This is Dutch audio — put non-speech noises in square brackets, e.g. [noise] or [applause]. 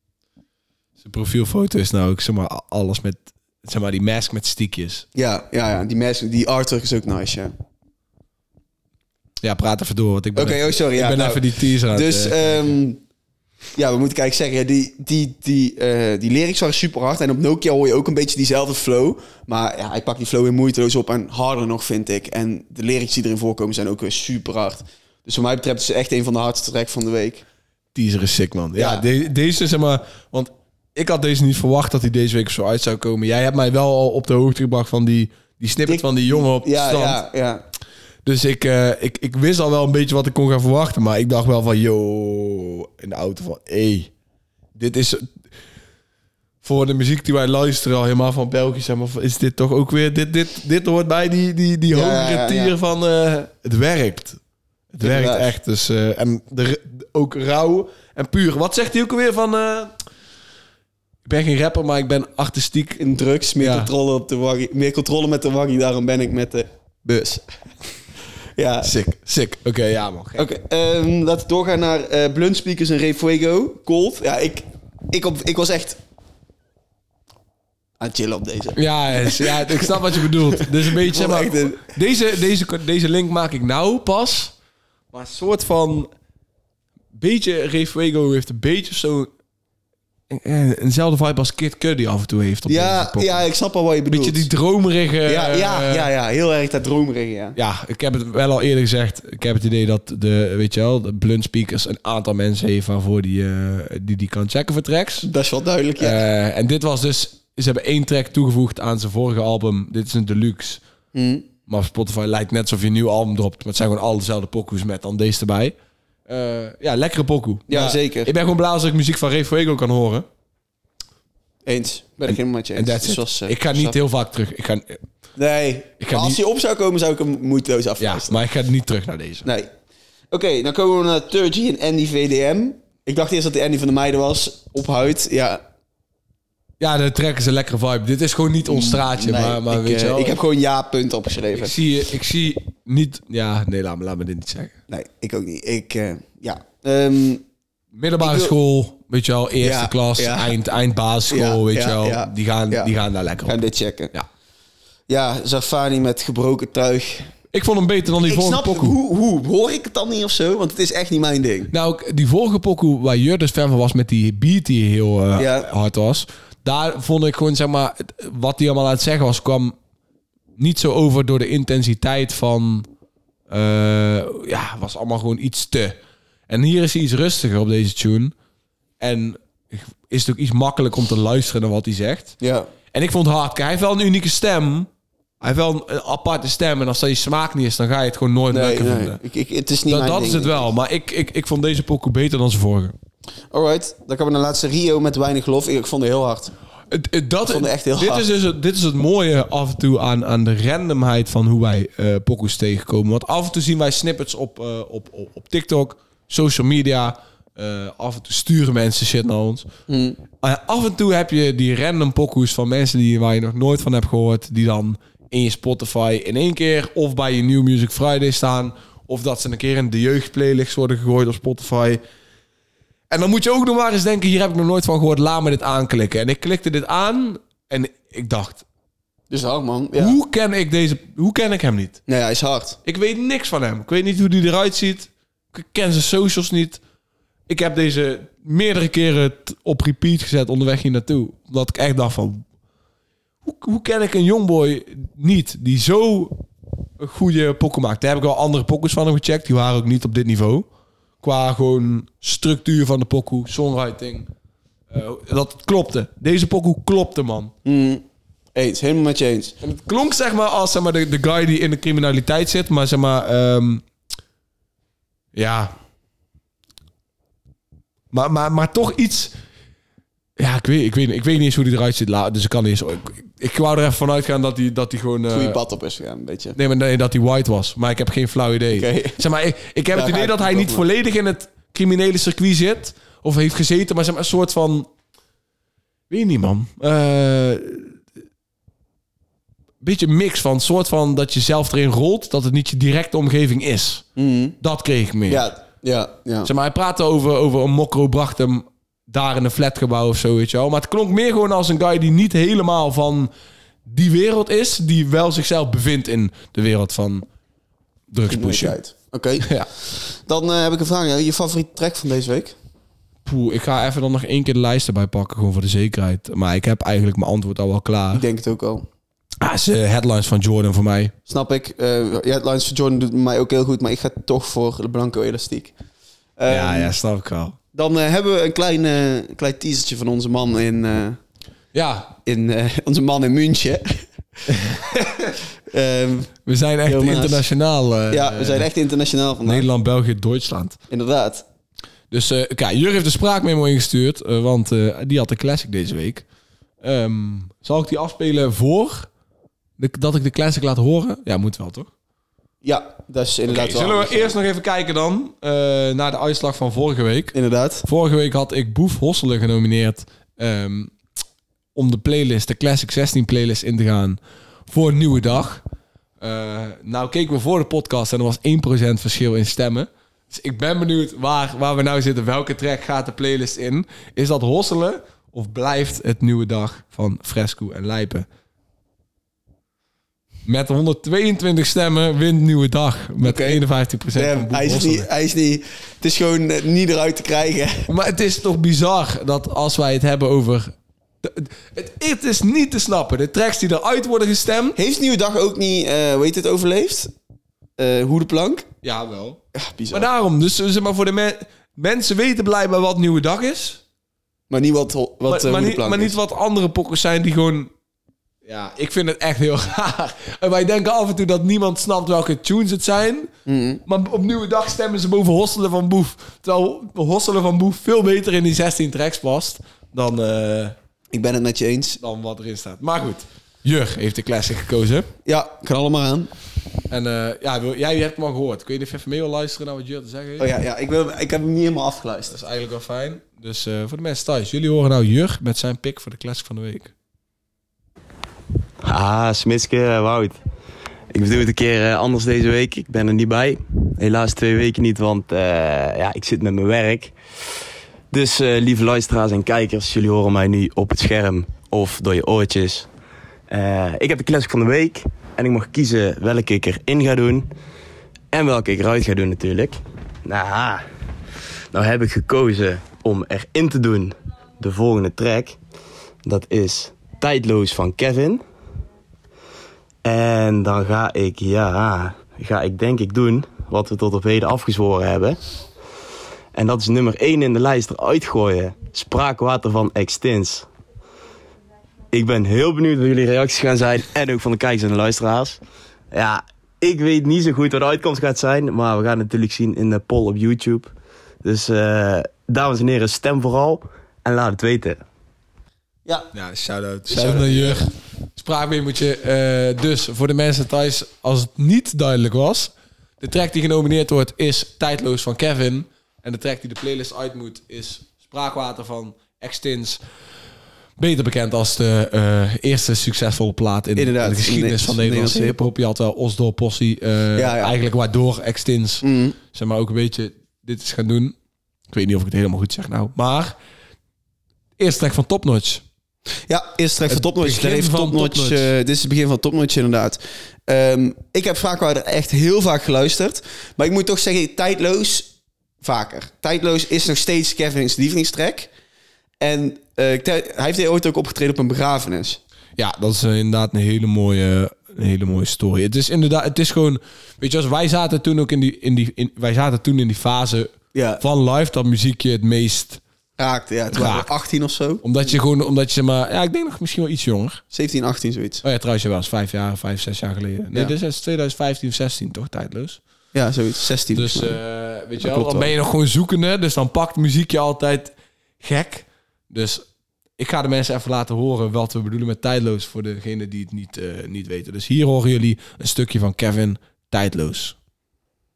Zijn profielfoto is nou ook zeg maar, alles met zeg maar, die mask met stiekjes. Ja, ja, ja die, mensen, die artwork is ook nice, ja. Ja, praat even door, want ik ben, Oké, even, oh, sorry, ik ja, ben nou, even die teaser aan Dus het... eh, ehm, ja, we moeten kijken zeggen. ja, Die, die, die, eh, die lyrics waren super hard. En op Nokia hoor je ook een beetje diezelfde flow. Maar ja, hij pakt die flow weer moeiteloos op. En harder nog, vind ik. En de lyrics die erin voorkomen zijn ook weer super hard. Dus wat mij betreft is het echt een van de hardste track van de week. teaser is sick, man. Ja, Ja. de- deze, zeg maar... Want ik had deze niet verwacht dat hij deze week zo uit zou komen. Jij hebt mij wel al op de hoogte gebracht van die, die snippet Ik- van die jongen op de Ja, strand. ja, ja. Dus ik, eh, ik, ik wist al wel een beetje wat ik kon gaan verwachten. Maar ik dacht wel van, yo, in de auto van, hé, dit is... voor de muziek die wij luisteren, al helemaal van België, zeg maar, is dit toch ook weer... Dit, dit, dit hoort bij die, die, die Ja, hogere ja, ja. tier van... eh, het werkt. Het werkt Inderdaad. echt. Dus, eh, en de, ook rauw en puur. Wat zegt hij ook alweer van... eh, ik ben geen rapper, maar ik ben artistiek. In drugs, meer, Ja. controle, op de waggie, meer controle met de waggie. Daarom ben ik met de bus. [laughs] ja, oké. Sick, sick. Oké, ja man. gek. ehm, laten we doorgaan naar eh Blunt Speakers en Ray Fuego. Cold. Ja, ik, ik, op, ik was echt aan het chillen op deze. Ja, yes. ja, ik snap wat je bedoelt. Dus een beetje, zeg maar, Echt een- deze, deze, deze link maak ik nou pas. Maar een soort van... Beetje, Ray Fuego heeft een beetje zo'n... eh, Eenzelfde vibe als Kid Cudi af en toe heeft. Op deze Ja, poppen. ja, ik snap al wat je bedoelt. beetje die dromerige... ja, ja, eh, ja, ja, heel erg dat droomregen, ja. ja, ik heb het wel al eerder gezegd. Ik heb het idee dat de, weet je wel, de blunt speakers een aantal mensen heeft waarvoor die, eh, die, die kan checken voor tracks. Dat is wel duidelijk, ja. Eh, en dit was dus... Ze hebben één track toegevoegd aan zijn vorige album. Dit is een deluxe. Hmm. Maar op Spotify lijkt net alsof je een nieuw album dropt. Maar het zijn gewoon al dezelfde pokoes met dan deze erbij. Eh, ja, lekkere pokoe. Ja, Maar zeker. Ik ben gewoon blij als ik muziek van Ray Fuego kan horen. Eens. Ben ik helemaal met je En eens. that's Dus it. was, eh, ik ga niet snap- heel vaak terug. Ik ga, Nee. Ik ga Maar als niet- hij op zou komen, zou ik hem moeiteloos ja, afluisteren. maar ik ga niet terug naar deze. Nee. Oké, dan komen we naar Turgy en Andy VDM. Ik dacht eerst dat die Andy van de Meijden was. Op huid, ja. Ja, de track is een lekkere vibe. Dit is gewoon niet ons straatje. Nee, maar maar ik, weet eh, je wel. ik heb gewoon ja-punt ik opgeschreven. zie, ik zie niet... Ja, nee, laat me, laat me dit niet zeggen. Nee, ik ook niet. Ik, eh, ja. Ehm, Middelbare Ik wil- school, weet je wel. Eerste Ja, klas, ja. eind, eindbasisschool, Ja, weet ja, je wel. ja. die, gaan, Ja. die gaan daar lekker op. gaan dit checken. Ja. Ja, Zafari met gebroken tuig. Ik vond hem beter dan die Ik vorige snap, pokoe. hoe, hoe hoor ik het dan niet of zo? Want het is echt niet mijn ding. Nou, ook die vorige pokoe waar Jur dus fan van was met die beat die heel eh, Ja. hard was. Daar vond ik gewoon, zeg maar, het- wat hij allemaal aan het zeggen was, kwam niet zo over door de intensiteit van... eh, ja, was allemaal gewoon iets te. En hier is hij iets rustiger op deze tune. En is het ook iets makkelijker om te luisteren naar wat hij zegt. Ja. En ik vond Hardke, hij heeft wel een unieke stem. Hij heeft wel een, een aparte stem. En als dat je smaak niet is, dan ga je het gewoon nooit Nee, lekker nee. vinden. Ik, ik, het is niet Dat, mijn dat ding. is het wel. Maar ik, ik, ik vond deze pokoe beter dan zijn vorige. Alright, dan komen we naar de laatste Rio met weinig lof. Ik vond het heel hard. Het- het- dat, vond het echt heel dit, hard. is dus het, dit is het mooie af en toe aan, aan de randomheid van hoe wij eh pokoes tegenkomen. Want af en toe zien wij snippets op, eh, op, op, op TikTok, social media. eh, af en toe sturen mensen shit naar ons. Hmm. Eh, af en toe heb je die random pokoes van mensen die, waar je nog nooit van hebt gehoord. Die dan in je Spotify in één keer of bij je New Music Friday staan. Of dat ze een keer in de jeugdplaylist worden gegooid op Spotify. En dan moet je ook nog maar eens denken, hier heb ik nog nooit van gehoord, laat me dit aanklikken. En ik klikte dit aan en ik dacht, Dus hard, man. Ja. hoe ken ik deze, hoe ken ik hem niet? Nee, hij is hard. Ik weet niks van hem. Ik weet niet hoe die eruit ziet. Ik ken zijn socials niet. Ik heb deze meerdere keren t- op repeat gezet onderweg hier naartoe. Omdat ik echt dacht van, hoe, hoe ken ik een jongboy niet die zo een goede pokken maakt? Daar heb ik wel andere pokkers van hem gecheckt. Die waren ook niet op dit niveau. Qua gewoon structuur van de pokoe, songwriting. Eh, dat klopte. Deze pokoe klopte, man. Eens, helemaal met je eens. En het klonk zeg maar als zeg maar, de, de guy die in de criminaliteit zit, maar zeg maar, ehm, ja. Maar, maar, maar toch iets. Ja, ik weet, ik, weet, ik weet niet eens hoe die eruit ziet. la- Dus ik kan niet eens. Ik, ik, ik wou er even vanuit gaan dat hij dat die gewoon. eh, Goeie pad op is gegaan, een beetje. nee, maar nee, dat hij white was. Maar ik heb geen flauw idee. Oké. Zeg maar, ik, ik heb het Ja, ga idee ik dat hij ook niet maar. volledig in het criminele circuit zit. Of heeft gezeten, maar zeg maar een soort van. Weet niet, man. Eh, beetje mix van soort van dat je zelf erin rolt, dat het niet je directe omgeving is. Dat kreeg ik meer. Mhm. Ja, ja, ja. Zeg maar, hij praatte over, over een mokro bracht hem daar in een flatgebouw of zo, weet je wel. Maar het klonk meer gewoon als een guy die niet helemaal van die wereld is, die wel zichzelf bevindt in de wereld van drugspushen. Moeilijkheid. Oké, [laughs] Ja. dan eh, heb ik een vraag. hè. Je favoriete track van deze week? Poeh, ik ga even dan nog één keer de lijst erbij pakken, gewoon voor de zekerheid. Maar ik heb eigenlijk mijn antwoord al wel klaar. Ik denk het ook al. Ah, is, eh, headlines van Jordan voor mij. Snap ik. Eh headlines van Jordan doet mij ook heel goed, maar ik ga toch voor de Blanco Elastiek. Eh, ja, ja, snap ik al. Dan eh, hebben we een klein, eh, een klein teasertje van onze man in, eh, Ja, in, eh, [laughs] onze man in [laughs] München. Ehm, we zijn echt Jonas. internationaal. eh, ja, we zijn echt internationaal vandaag. Nederland, België, Duitsland. Inderdaad. Dus eh kijk, Jur heeft de spraakmemo ingestuurd, eh, want eh, die had de classic deze week. Ehm, zal ik die afspelen voor de- dat ik de classic laat horen? Ja, moet wel, toch? Ja, dat is inderdaad wel. Zullen we eerst nog even kijken dan eh, naar de uitslag van vorige week. Inderdaad. Vorige week had ik Boef Hosselen genomineerd ehm, om de playlist, de Classic 16 playlist in te gaan voor een nieuwe dag. Eh, nou keken we voor de podcast en er was 1% verschil in stemmen. Dus ik ben benieuwd waar, waar we nou zitten. Welke track gaat de playlist in? Is dat Hosselen of blijft het nieuwe dag van Fresco en Lijpen? Met 122 stemmen wint Nieuwe Dag. Met Oké. 51% van Damn, Boef Ehm, hij, is Hosselen. niet, hij is niet... Het is gewoon eh, niet eruit te krijgen. Maar het is toch bizar dat als wij het hebben over... Het, het is niet te snappen. De tracks die eruit worden gestemd... Heeft Nieuwe Dag ook niet, eh hoe heet het, overleefd? Eh hoe de plank? Jawel. Ja, bizar. Maar Maar, daarom, dus zeg maar voor de me- mensen weten blijkbaar wat Nieuwe Dag is. niet wat, wat eh, maar, hoe maar, de niet, plank maar niet is. wat andere pokkers zijn die gewoon... Ja, ik vind het echt heel [laughs] raar. En wij denken af en toe dat niemand snapt welke tunes het zijn. Maar op Nieuwe Dag stemmen ze boven Hosselen van Boef. Terwijl Hosselen van Boef veel beter in die 16 tracks past dan... eh, Ik ben het met je eens. dan wat erin staat. Maar goed, Jur heeft de classic gekozen. Ja, kan allemaal aan. En eh, ja, wil, jij hebt hem al gehoord. Kun je even mee wil luisteren naar wat Jur te zeggen heeft? Oh ja, ja ik, wil, ik heb hem niet helemaal afgeluisterd. Dat is eigenlijk wel fijn. Dus eh, voor de mensen thuis, jullie horen nou Jur met zijn pick voor de classic van de week. Ah, Smitske, Wout. Ik bedoel het een keer eh, anders deze week. Ik ben er niet bij. Helaas twee weken niet, want eh, ja, ik zit met mijn werk. Dus eh, lieve luisteraars en kijkers, jullie horen mij nu op het scherm of door je oortjes. Eh, ik heb de classic van de week en ik mag kiezen welke ik erin ga doen en welke ik eruit ga doen natuurlijk. Nou, ha. nou heb ik gekozen om erin te doen de volgende track. Dat is Tijdloos van Kevin. En dan ga ik, ja, ga ik denk ik doen wat we tot op heden afgezworen hebben. En dat is nummer 1 in de lijst eruit gooien. Spraakwater van Extins. Ik ben heel benieuwd wat jullie reacties gaan zijn. En ook van de kijkers en de luisteraars. Ja, ik weet niet zo goed wat de uitkomst gaat zijn. Maar we gaan het natuurlijk zien in de poll op YouTube. Dus eh, dames en heren, stem vooral. En laat het weten. Ja. Ja, shout-out. Shout-out naar Jur. Spraakmemoetje. Eh dus, voor de mensen thuis, als het niet duidelijk was... De track die genomineerd wordt is Tijdloos van Kevin. En de track die de playlist uit moet is Spraakwater van Extins. Beter bekend als de eh, eerste succesvolle plaat in Inderdaad, de geschiedenis nee, van Nederlandse Nederlandse hiphop. Je had wel Osdorp Possie. eh, Ja, ja. Eigenlijk waardoor Extins zeg maar, ook een beetje dit is gaan doen. Ik weet niet of ik het helemaal goed zeg nou. Maar eerste track van Top Notch. Ja, eerst trek van Het Topnotch. begin Daar heeft van Topnotch, Topnotch. eh, dit is het begin van Topnotch inderdaad. Ehm, ik heb Vraagwaarder echt heel vaak geluisterd. Maar ik moet toch zeggen, tijdloos vaker. Tijdloos is nog steeds Kevin's lievelingstrack. En eh, ik te- hij heeft ooit ook opgetreden op een begrafenis. Ja, dat is eh, inderdaad een hele mooie, een hele mooie story. Het is inderdaad, het is gewoon, weet je, als wij zaten toen ook in die, in die, in, wij zaten toen in die fase Ja. van live dat muziekje het meest, Raakte, ja. Toen waren Raakt. we 18 of zo. omdat je gewoon, omdat je zeg maar, ja, ik denk nog misschien wel iets jonger. 17, 18, zoiets. Oh ja, trouwens, je was vijf jaar, vijf, zes jaar geleden. Nee, Ja. dit is 2015 of 16 toch, tijdloos. Ja, zoiets. 16. Dus volgens mij. eh, weet je klopt wel, dan wel. ben je nog gewoon zoekende. Dus dan pakt muziek je altijd gek. Dus ik ga de mensen even laten horen wat we bedoelen met tijdloos voor degenen die het niet, eh, niet weten. Dus hier horen jullie een stukje van Kevin tijdloos.